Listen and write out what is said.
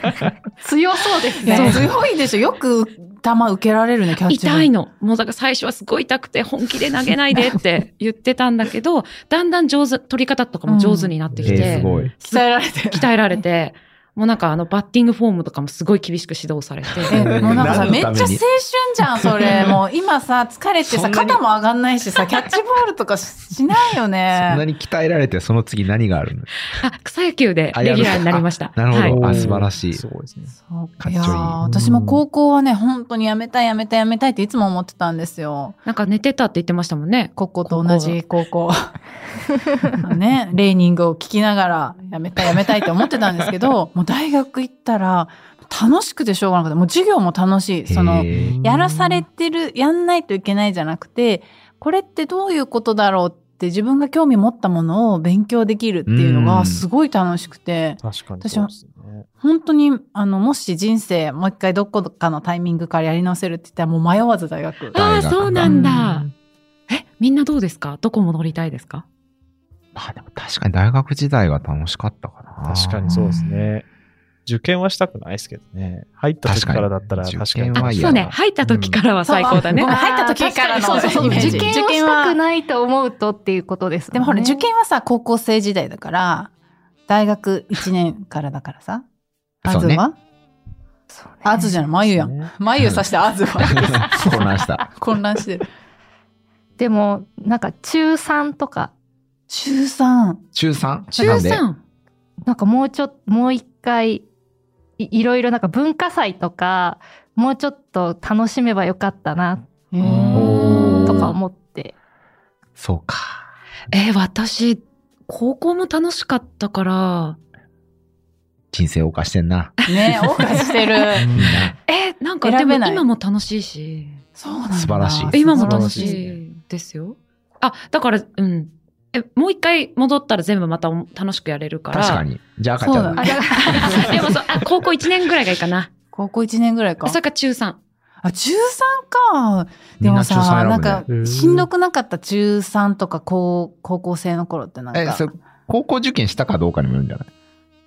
強そうですいやね。強いでしょ。よく、球受けられるね、キャッチボール痛いの。もうだから最初はすごい痛くて本気で投げないで って言ってたんだけど、だんだん上手、取り方とかも上手になってきうんえーて、すごい鍛えられて。鍛えられて、もうなんかあのバッティングフォームとかもすごい厳しく指導されて、え、 もうなんか何のたさ、めめっにちゃ青春じゃん、そ れ。もう今さ、疲れてそさ、んなに肩も上がんない しさ、キャッチボールとかししないよそんなね。に鍛えられて、その次何があるのあ、草野球でレギュラーになりました。なるほはいど。はいあ、素晴らしい。すごいですね。そうかっちょいいやー私も高校はね、本当にやめたい、やめたい、やめたいっていつも思ってたんですよ。なんか寝てたって言ってましたもんね。高校と同じ高校。 ね、レーニングを聞きながら、やめたい、やめたいって思ってたんですけど、もう大学行ったら、楽しくてしょうがなくて、もう授業も楽しい。その、へーやらされてる、やんないといけないじゃなくて、これってどういうことだろうって自分が興味持ったものを勉強できるっていうのうがんすごい楽しくて、確かにそうですね。本当に、あの、もし人生もう一回どこかのタイミングからやり直せるって言ったらもう迷わず大学。あ大あ、学そうなんだ。え、みんなどうですかどこ戻りたいですかまあでも確かに大学時代が楽しかったかな。確かにそうですね。受験はしたくないですけどね。入った時からだったら確確かかにに。受験まはあいいやそうね。入った時からは最高だね。そうあ入った時からのあー確にイメージ受験をしたくないと思うとっていうことですでもほら、受験はさ、高校生時代だから、大学1年からだからさ。あそずうねはあずじゃない、まゆやん。ん。まゆさしてあず は混乱した。混乱してる。でもなんか中3とか中3。中 3? 中 3? なんかもうちょっともう一回いいろいろなんか文化祭とかもうちょっと楽しめばよかったなへおーーとか思ってそうか。えー、私、高校も楽しかったから、人生を犯してんな。ね、謳歌し てる。いいなえ、なんかで選もべない今も楽しいし、そうなんだ。素晴らしいえ今も楽楽ししいいですよ。あ、だから、うん。え、もう一回戻ったら全部また楽しくやれるから。確かに。じゃあ赤ちゃんそうだだ。あじゃああ でもそう、あ、高校1年ぐらいがいいかな。高校1年ぐらいか。それか中3。あ、中3か。みでんもな中さ、 3なん選かぶね。、うんしんどくなかった中3とか高高校生の頃ってなんえ、か。それ高校受験したかどうかにもよるんじゃない